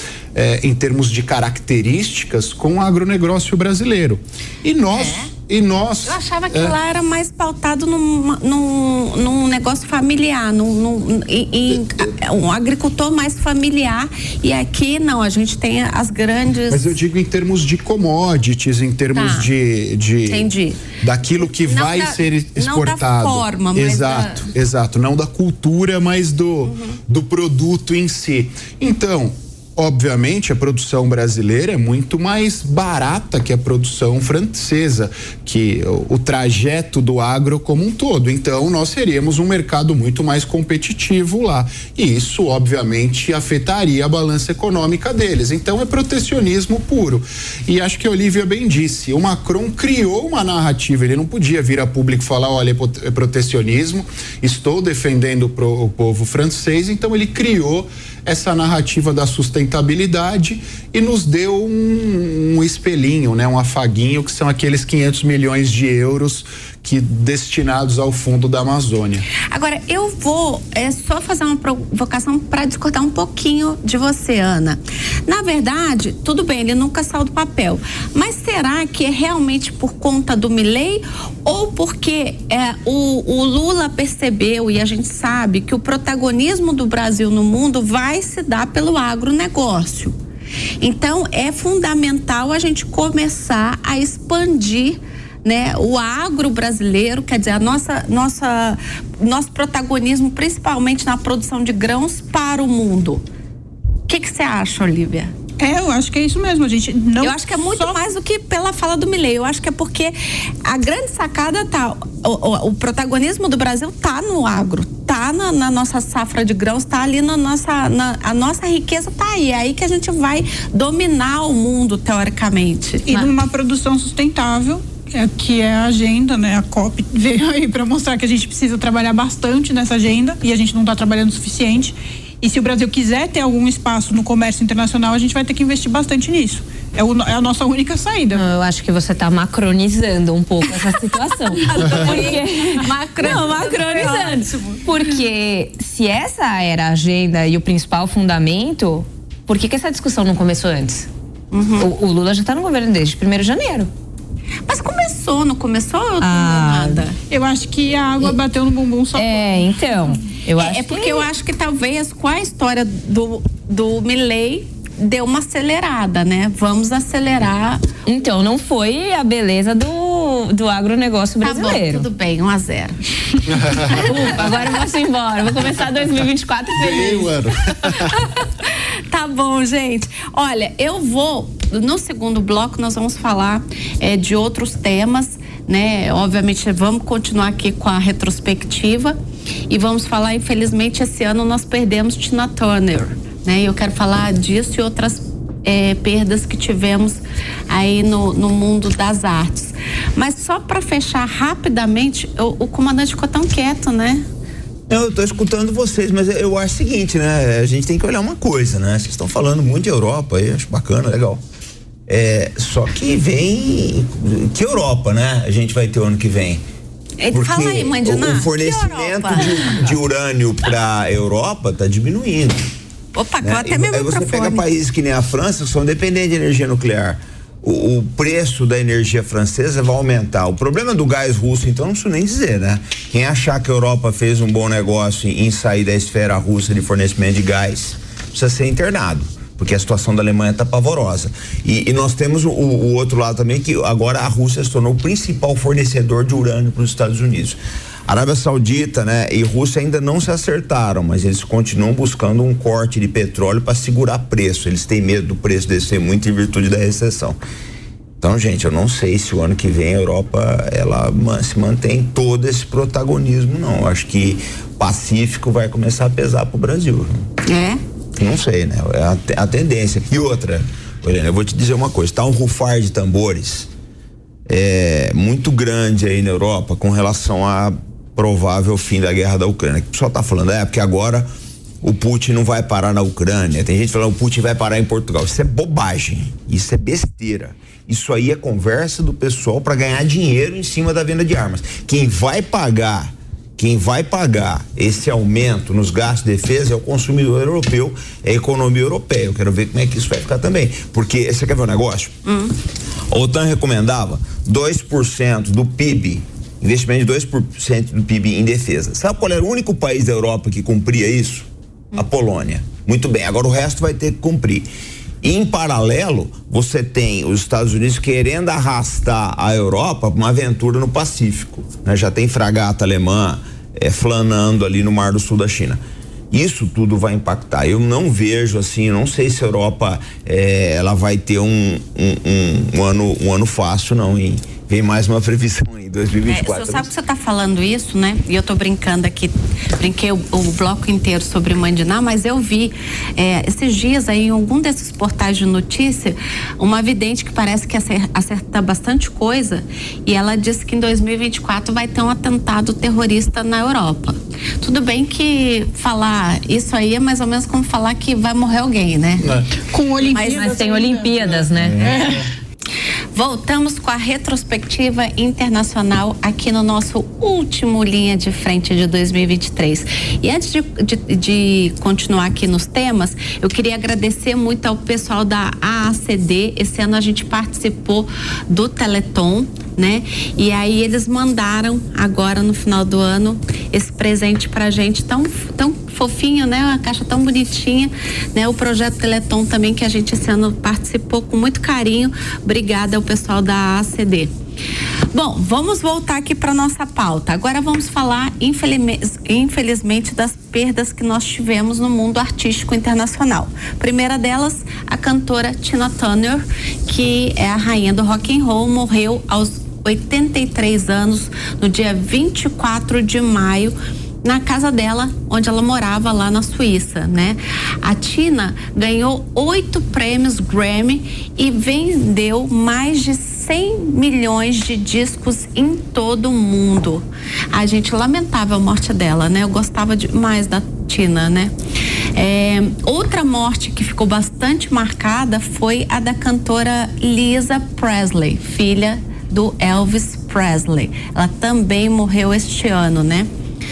é, em termos de características com o agronegócio brasileiro. E nós. É e nós. Eu achava que é, lá era mais pautado num, num, num negócio familiar, num, num em, em, um agricultor mais familiar. E aqui não, a gente tem as grandes. Mas eu digo em termos de commodities, em termos tá. de, de. Entendi. Daquilo que não vai da, ser exportado. Não da forma, mas Exato, exato. Não da cultura, mas do, uhum. do produto em si. Então, obviamente, a produção brasileira é muito mais barata que a produção francesa, que o, o trajeto do agro como um todo. Então, nós seríamos um mercado muito mais competitivo lá. E isso, obviamente, afetaria a balança econômica deles. Então, é protecionismo puro. E acho que a Olivia bem disse: o Macron criou uma narrativa, ele não podia vir a público falar: olha, é protecionismo, estou defendendo o povo francês, então ele criou essa narrativa da sustentabilidade e nos deu um, um espelhinho, né, um afaguinho, que são aqueles 500 milhões de euros que destinados ao fundo da Amazônia. Agora, eu vou é, só fazer uma provocação para discordar um pouquinho de você, Ana. Na verdade, tudo bem, ele nunca saiu do papel. Mas será que é realmente por conta do Milley ou porque é, o, o Lula percebeu e a gente sabe que o protagonismo do Brasil no mundo vai se dar pelo agronegócio? Então, é fundamental a gente começar a expandir né? O agro brasileiro, quer dizer, a nossa, nossa, nosso protagonismo, principalmente na produção de grãos para o mundo. O que você acha, Olivia? É, eu acho que é isso mesmo. A gente não. Eu acho que é muito só... mais do que pela fala do Milley. Eu acho que é porque a grande sacada tá. O, o, o protagonismo do Brasil tá no agro, tá na, na, nossa safra de grãos, tá ali na nossa. Na, a nossa riqueza tá aí. É aí que a gente vai dominar o mundo, teoricamente. E numa produção sustentável é, que é a agenda, né? A COP veio aí para mostrar que a gente precisa trabalhar bastante nessa agenda e a gente não está trabalhando o suficiente. E se o Brasil quiser ter algum espaço no comércio internacional, a gente vai ter que investir bastante nisso. É, o, é a nossa única saída. Não, eu acho que você está macronizando um pouco essa situação. porque... Macron... Não, macronizando. Porque se essa era a agenda e o principal fundamento, por que, que essa discussão não começou antes? Uhum. O, o Lula já está no governo desde 1 de janeiro. Mas começou, não começou? Eu ah, nada. Eu acho que a água bateu no bumbum só. É, então. Eu é, acho é porque que... eu acho que talvez com a história do, do Milley deu uma acelerada, né? Vamos acelerar. Então, não foi a beleza do, do agronegócio brasileiro. Tá bom, tudo bem, 1 a 0 Ufa, agora eu vou embora. Vou começar 2024 feliz. tá bom, gente. Olha, eu vou. No segundo bloco, nós vamos falar é, de outros temas, né? Obviamente, vamos continuar aqui com a retrospectiva e vamos falar, infelizmente, esse ano nós perdemos Tina Turner né? Eu quero falar disso e outras é, perdas que tivemos aí no, no mundo das artes. Mas só para fechar rapidamente, o, o comandante ficou tão quieto, né? Eu estou escutando vocês, mas eu acho o seguinte, né? A gente tem que olhar uma coisa, né? Vocês estão falando muito de Europa aí, acho bacana, legal. É, só que vem. Que Europa, né? A gente vai ter o ano que vem. Porque Fala aí, mãe de o, o fornecimento de, de urânio para a Europa está diminuindo. Opa, né? até meu Aí você pega países que nem a França, que são dependentes de energia nuclear. O, o, preço da energia francesa vai aumentar. O problema do gás russo, então, não preciso nem dizer, né? Quem achar que a Europa fez um bom negócio em sair da esfera russa de fornecimento de gás, precisa ser internado porque a situação da Alemanha está pavorosa. E, e, nós temos o, o, outro lado também, que agora a Rússia se tornou o principal fornecedor de urânio para os Estados Unidos. Arábia Saudita né, e Rússia ainda não se acertaram, mas eles continuam buscando um corte de petróleo para segurar preço. Eles têm medo do preço descer muito em virtude da recessão. Então, gente, eu não sei se o ano que vem a Europa ela se mantém todo esse protagonismo, não. Eu acho que Pacífico vai começar a pesar para o Brasil. É? Não sei, né? É a, a tendência. E outra, Helena, eu vou te dizer uma coisa: tá um rufar de tambores é, muito grande aí na Europa com relação a provável fim da guerra da Ucrânia. O pessoal está falando, é, porque agora o Putin não vai parar na Ucrânia. Tem gente falando o Putin vai parar em Portugal. Isso é bobagem. Isso é besteira. Isso aí é conversa do pessoal para ganhar dinheiro em cima da venda de armas. Quem vai pagar, quem vai pagar esse aumento nos gastos de defesa é o consumidor europeu, é a economia europeia. Eu quero ver como é que isso vai ficar também. Porque, você quer ver um negócio? Hum. A OTAN recomendava 2% do PIB investimento de 2% do PIB em defesa. Sabe qual era o único país da Europa que cumpria isso? A Polônia. Muito bem, agora o resto vai ter que cumprir. Em paralelo, você tem os Estados Unidos querendo arrastar a Europa para uma aventura no Pacífico. Né? Já tem fragata alemã é, flanando ali no Mar do Sul da China. Isso tudo vai impactar. Eu não vejo assim, não sei se a Europa é, ela vai ter um, um, um, um ano um ano fácil não, hein? Vem mais uma previsão em 2024. É, você sabe que você está falando isso, né? E eu estou brincando aqui, brinquei o, o, bloco inteiro sobre Mandiná, mas eu vi é, esses dias aí em algum desses portais de notícia uma vidente que parece que acerta bastante coisa e ela disse que em 2024 vai ter um atentado terrorista na Europa. Tudo bem que falar isso aí é mais ou menos como falar que vai morrer alguém, né? É. Com Olimpíadas. Mas, mas tem Olimpíadas, né? É. Voltamos com a retrospectiva internacional aqui no nosso último linha de frente de 2023. E antes de, de, de, continuar aqui nos temas, eu queria agradecer muito ao pessoal da AACD. Esse ano a gente participou do Teleton né? E aí eles mandaram agora no final do ano esse presente pra gente tão, tão fofinho, né? Uma caixa tão bonitinha, né? O projeto Teleton também que a gente esse ano participou com muito carinho. Obrigada ao pessoal da ACD. Bom, vamos voltar aqui para nossa pauta. Agora vamos falar, infelizmente, das perdas que nós tivemos no mundo artístico internacional. Primeira delas, a cantora Tina Turner, que é a rainha do rock and roll, morreu aos 83 anos, no dia 24 de maio, na casa dela, onde ela morava lá na Suíça, né? A Tina ganhou oito prêmios Grammy e vendeu mais de 100 milhões de discos em todo o mundo. A gente lamentava a morte dela, né? Eu gostava demais da Tina, né? É, outra morte que ficou bastante marcada foi a da cantora Lisa Presley, filha do Elvis Presley. Ela também morreu este ano, né?